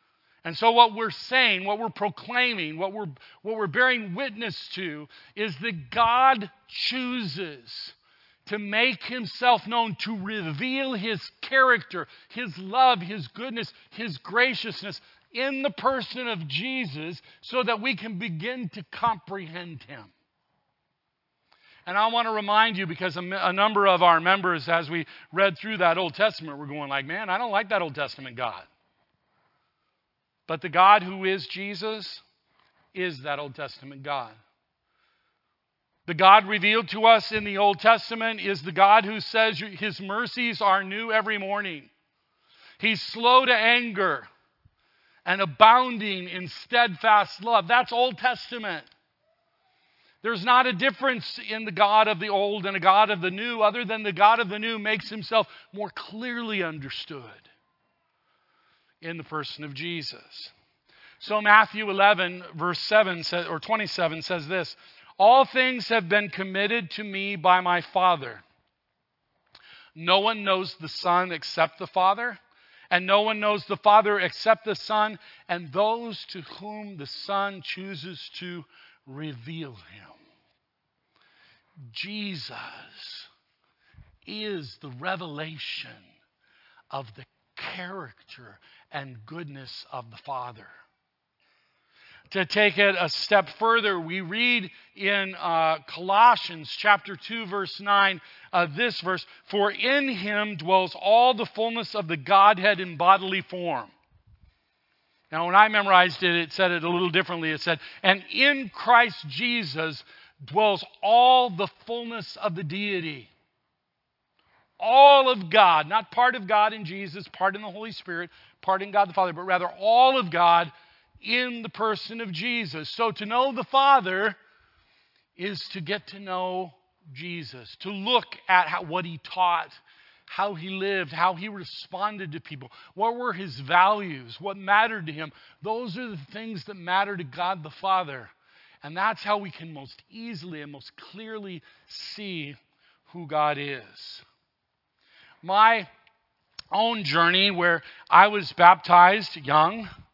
And so, what we're saying, what we're proclaiming, what we're, what we're bearing witness to is that God chooses to make himself known, to reveal his character, his love, his goodness, his graciousness in the person of Jesus so that we can begin to comprehend him. And I want to remind you because a, a, number of our members, as we read through that Old Testament, were going like, man, I don't like that Old Testament God. But the God who is Jesus is that Old Testament God. The God revealed to us in the Old Testament is the God who says his mercies are new every morning. He's slow to anger and abounding in steadfast love. That's Old Testament. There's not a difference in the God of the old and a God of the new, other than the God of the new makes himself more clearly understood in the person of Jesus. So Matthew 11 verse 7 says, or 27 says this, all things have been committed to me by my Father. No one knows the Son except the Father, and no one knows the Father except the Son, and those to whom the Son chooses to reveal him. Jesus is the revelation of the character and goodness of the Father. To take it a step further, we read in uh, Colossians chapter 2, verse 9, uh, this verse For in him dwells all the fullness of the Godhead in bodily form. Now, when I memorized it, it said it a little differently. It said, And in Christ Jesus dwells all the fullness of the deity all of God, not part of God in Jesus, part in the Holy Spirit, part in God the Father, but rather all of God in the person of Jesus. So to know the Father is to get to know Jesus, to look at how, what he taught, how he lived, how he responded to people, what were his values, what mattered to him. Those are the things that matter to God the Father. And that's how we can most easily and most clearly see who God is my own journey where I was baptized young